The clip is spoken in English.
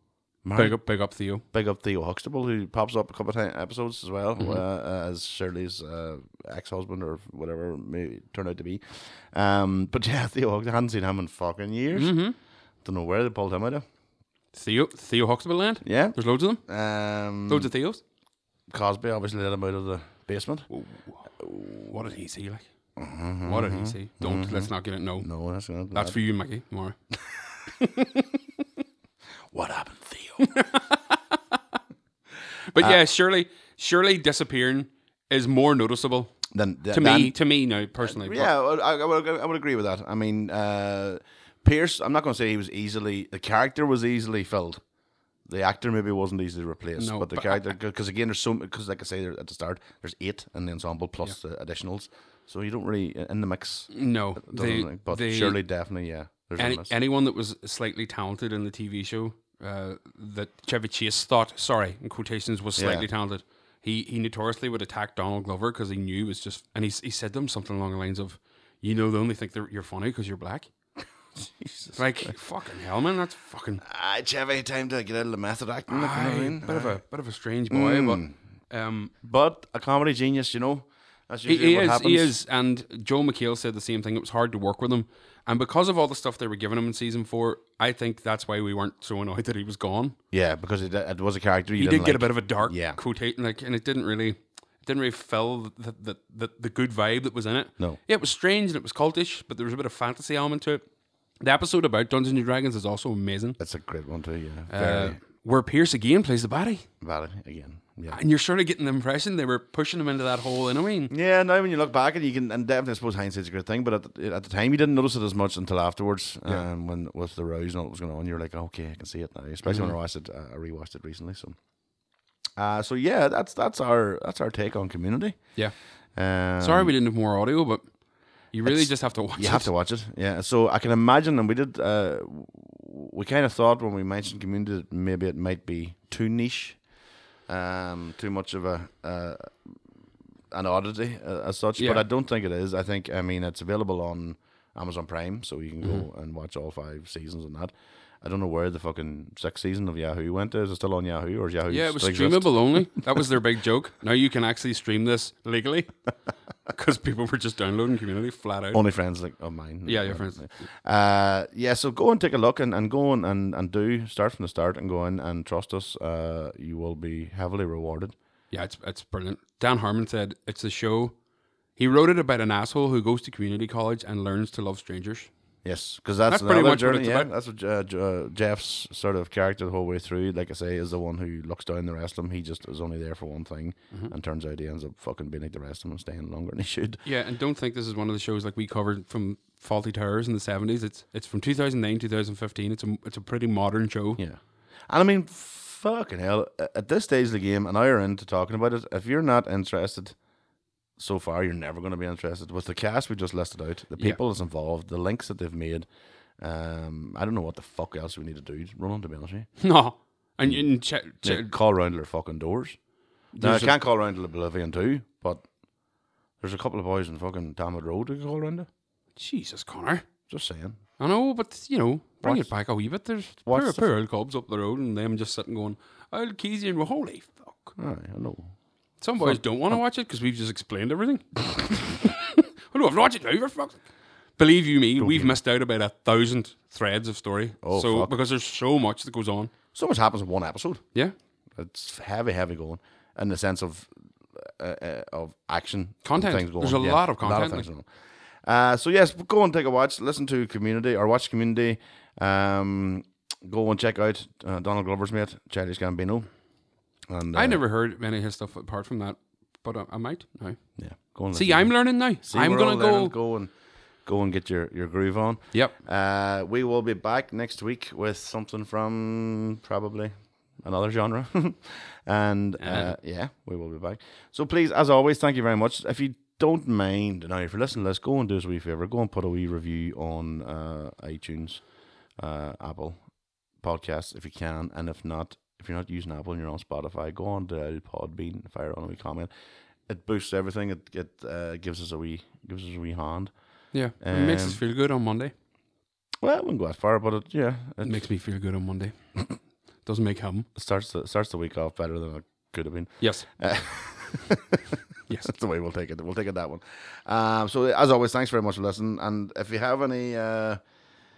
Married, Big up, big up Theo. big up Theo Huxtable, who pops up a couple of ti- episodes as well, uh, as Shirley's uh, ex husband or whatever it may turn out to be. Um, but yeah, Theo Huxtable, I hadn't seen him in fucking years. Don't know where they pulled him out of. Theo, Theo Huxtable Land. Yeah. There's loads of them. Um, Loads of Theos. Cosby obviously let him out of the basement. What did he see like? What did he see? Don't, let's not get it. No. Mm-hmm, No, that's not That's for you, Mickey. Tomorrow. what happened, Theo. But Uh, yeah, Shirley, Shirley disappearing is more noticeable then, then to me, to me now, personally. but- Uh, Yeah, well, I, I, would, I would agree with that. I mean, uh, Pierce, I'm not going to say he was easily, the character was easily filled. The actor maybe wasn't easily replaced, No, but the but character, because again, there's so, because like I say there at the start, there's eight in the ensemble plus the additionals. So you don't really, in the mix, No, doesn't they- think, but they- surely, definitely, yeah. There's Any, a miss. anyone that was slightly talented in the TV show uh, that Chevy Chase thought, sorry, in quotations, was slightly Yeah. talented. He he notoriously would attack Donald Glover because he knew it was just, and he s- he said to him something along the lines of, "You know, they only think that you're funny because you're black." like fucking hell, man, that's fucking Ah, Chevy, time to get out of the method acting. like, you know what I Hmm. aye, mean? bit of a bit of a strange boy, but um, But a comedy genius, you know. That's He, usually he what is, happens. he is, and Joe McHale said the same thing. It was hard to work with him, and because of all the stuff they were giving him in season four, I think that's why we weren't so annoyed that he was gone. Yeah, because it, it was a character you He did didn't get a like. bit of a dark Yeah. quotation, like, and it didn't really, it didn't really fill the the, the the good vibe that was in it. No. yeah, it was strange and it was cultish, but there was a bit of fantasy element to it. The episode about Dungeons and Dragons is also amazing, That's a great one, too, yeah. uh, Very where Pierce again plays the baddie, valid again. Yeah. and you're sort of getting the impression they were pushing him into that hole. And I mean, Yeah, now when you look back and you can, and definitely I suppose hindsight's a good thing, but at the, at the time you didn't notice it as much until afterwards. Um, when with the rows and all that was going on, you're like, okay, I can see it now. Especially when I watched it, uh, I rewatched it recently. So, uh, so yeah, that's that's our that's our take on Community. yeah, Um, sorry we didn't have more audio, but. You really just have to watch. you it. have to watch it. Yeah, so I can imagine, and we did. Uh, we kind of thought when we mentioned Community that maybe it might be too niche, um, too much of a uh, an oddity uh, as such. But Yeah. I don't think it is. I think I mean it's available on Amazon Prime, so you can Mm-hmm. go and watch all five seasons and that. I don't know where the fucking sixth season of Yahoo went. to. Is it still on Yahoo or is Yahoo? Yeah, it was still exist? streamable only. That was their big joke. Now you can actually stream this legally because people were just downloading Community flat out. Only friends like of mine. Yeah, your friends. Uh, yeah, so go and take a look and, and go on and, and do start from the start and go in and trust us. Uh, you will be heavily rewarded. Yeah, it's it's brilliant. Dan Harmon said it's a show. He wrote it about an asshole who goes to community college and learns to love strangers. Yes, because that's, That's pretty another much what journey. it's yeah, about. that's what uh, J- uh, Jeff's sort of character the whole way through. Like I say, is the one who looks down the rest of them. He just is only there for one thing, Mm-hmm. and turns out he ends up fucking being like the rest of them and staying longer than he should. Yeah, and don't think this is one of the shows like we covered from Faulty Towers in the seventies. It's it's from two thousand nine, two thousand fifteen. It's a it's a pretty modern show. Yeah, and I mean, fucking hell! a- At this stage of the game, an hour into talking about it, if you're not interested so far, you're never going to be interested. With the cast we just listed out, the Yeah. people that's involved, the links that they've made. Um, I don't know what the fuck else we need to do. Ronan, to be honest with you. No, and, and che- che- Yeah, call round to their fucking doors. Now, I There's a- can't call round to Oblivion too, but there's a couple of boys in fucking Tamwood Road who can call round to. Jesus Connor. Just saying. I know, but you know, bring What's- it back a wee bit. There's what's poor, the- poor old cobs up the road, and them just sitting going, "I'll keys you," and well, holy fuck. Aye, I know. Some boys don't want to watch it because we've just explained everything. well, no, I've watched it now, for fuck's sake. Believe you me, we've missed out about a thousand threads of story. Oh, so fuck. because there's so much that goes on. So much happens in one episode. Yeah, It's heavy, heavy going in the sense of uh, uh, of action and Content. Things going. There's a yeah, lot of content, things going on. Uh, so yes, go and take a watch. Listen to Community or watch Community. Um, go and check out uh, Donald Glover's mate, Childish Gambino. And uh, I never heard any of his stuff apart from that, but I, I might now. Yeah, go and See, listen. I'm learning now. See, I'm we're gonna all learning. go. go and go and get your, your groove on. Yep. Uh, we will be back next week with something from probably another genre, and uh, yeah, we will be back. So please, as always, thank you very much. If you don't mind, now if you're listening to this, go and do us a wee favor. Go and put a wee review on uh, iTunes, uh, Apple podcasts if you can, and if not, if you're not using Apple and you're on Spotify, go on to Podbean and fire on a wee comment. It boosts everything. It it uh, gives us a wee gives us a wee hand. Yeah, it makes Um, us feel good on Monday. Well, it wouldn't go as far, but it, yeah, It it makes me feel good on Monday. Doesn't make him. starts the, starts the week off better than it could have been. Yes. Yes, that's the way we'll take it. We'll take it that one. Um, so as always, thanks very much for listening. And if you have any uh,